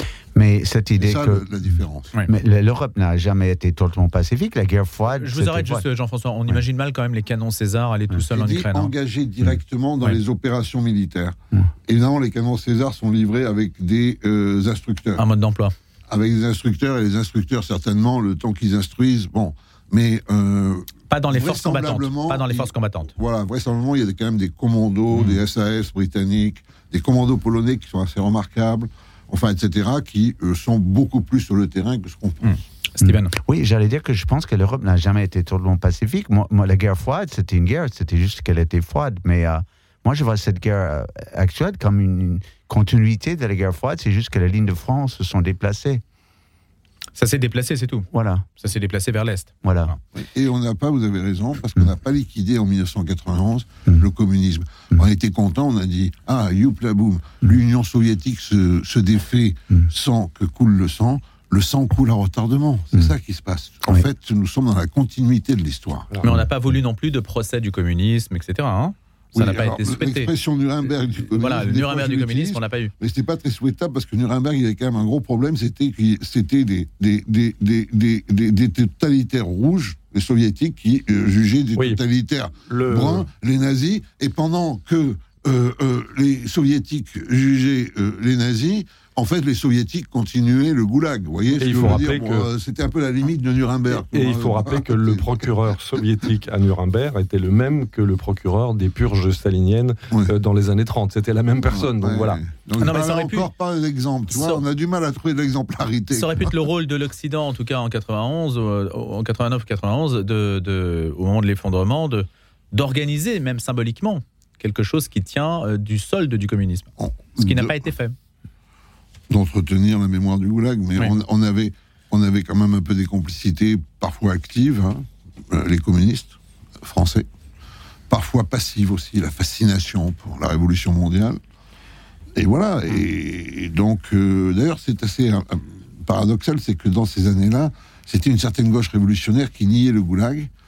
Mais cette C'est idée ça que la différence. Ouais. mais l'Europe n'a jamais été totalement pacifique. La guerre froide. Je vous arrête juste, Jean-François. On imagine mal quand même les canons César aller tout seul en Ukraine. hein. engagé directement dans Ouais. les opérations militaires. Mm. Évidemment, les canons César sont livrés avec des euh, instructeurs. Un mode d'emploi. avec des instructeurs et les instructeurs certainement le temps qu'ils instruisent bon mais euh, Pas dans les forces combattantes. Pas dans les il- forces combattantes. voilà vraisemblablement il y a quand même des commandos Mm. des SAS britanniques des commandos polonais qui sont assez remarquables enfin etc qui euh, sont beaucoup plus sur le terrain que ce qu'on pense Steven. Oui, j'allais dire que je pense que l'Europe n'a jamais été totalement pacifique. Moi, moi, la guerre froide, c'était une guerre, c'était juste qu'elle était froide. Mais euh, moi, je vois cette guerre euh, actuelle comme une, une continuité de la guerre froide. C'est juste que les lignes de France se sont déplacées. Ça s'est déplacé, c'est tout. Voilà, Ça s'est déplacé vers l'Est. voilà. et on n'a pas vous avez raison parce qu'on n'a pas liquidé en 1991 Mm. le communisme Mm. on était content on a dit ah youpla boum l'Union soviétique se, se défait Mm. sans que coule le sang le sang coule à retardement c'est Mm. ça qui se passe en Oui. fait nous sommes dans la continuité de l'histoire Mais on n'a pas voulu non plus de procès du communisme, etc. hein. Ça Oui, n'a pas alors, été souhaité. L'expression Nuremberg du communisme. Voilà, le des Nuremberg du communisme, on n'a pas eu. Mais c'était pas très souhaitable parce que Nuremberg, il y avait quand même un gros problème, c'était que c'était des, des, des, des, des, des- des totalitaires rouges, les soviétiques, qui euh, jugeaient des Oui. totalitaires Le... bruns, les nazis, et pendant que euh, euh, les soviétiques jugeaient les nazis, en fait, les soviétiques continuaient le goulag. Vous voyez ce il que faut je veux rappeler dire que- C'était un peu la limite de Nuremberg. Et il faut rappeler que le procureur soviétique à Nuremberg était le même que le procureur des purges staliniennes euh, dans les années 30. C'était la même personne, donc Ouais, voilà. Donc, Ah non, mais ça aurait pu- encore pas d'exemple. Tu vois, Ça- on a du mal à trouver de l'exemplarité. Ça aurait pu être le rôle de l'Occident, en tout cas en 91, euh, en 89-91, de, de, au moment de l'effondrement, de d'organiser, même symboliquement, quelque chose qui tient euh, du solde du communisme. Ce qui n'a pas été fait. D'entretenir la mémoire du goulag, mais Oui. on, on avait, on avait quand même un peu des complicités, parfois actives, hein, euh, les communistes français, parfois passives aussi, la fascination pour la révolution mondiale. Et voilà, et, et donc, euh, d'ailleurs, c'est assez euh, paradoxal, c'est que dans ces années-là, c'était une certaine gauche révolutionnaire qui niait le goulag.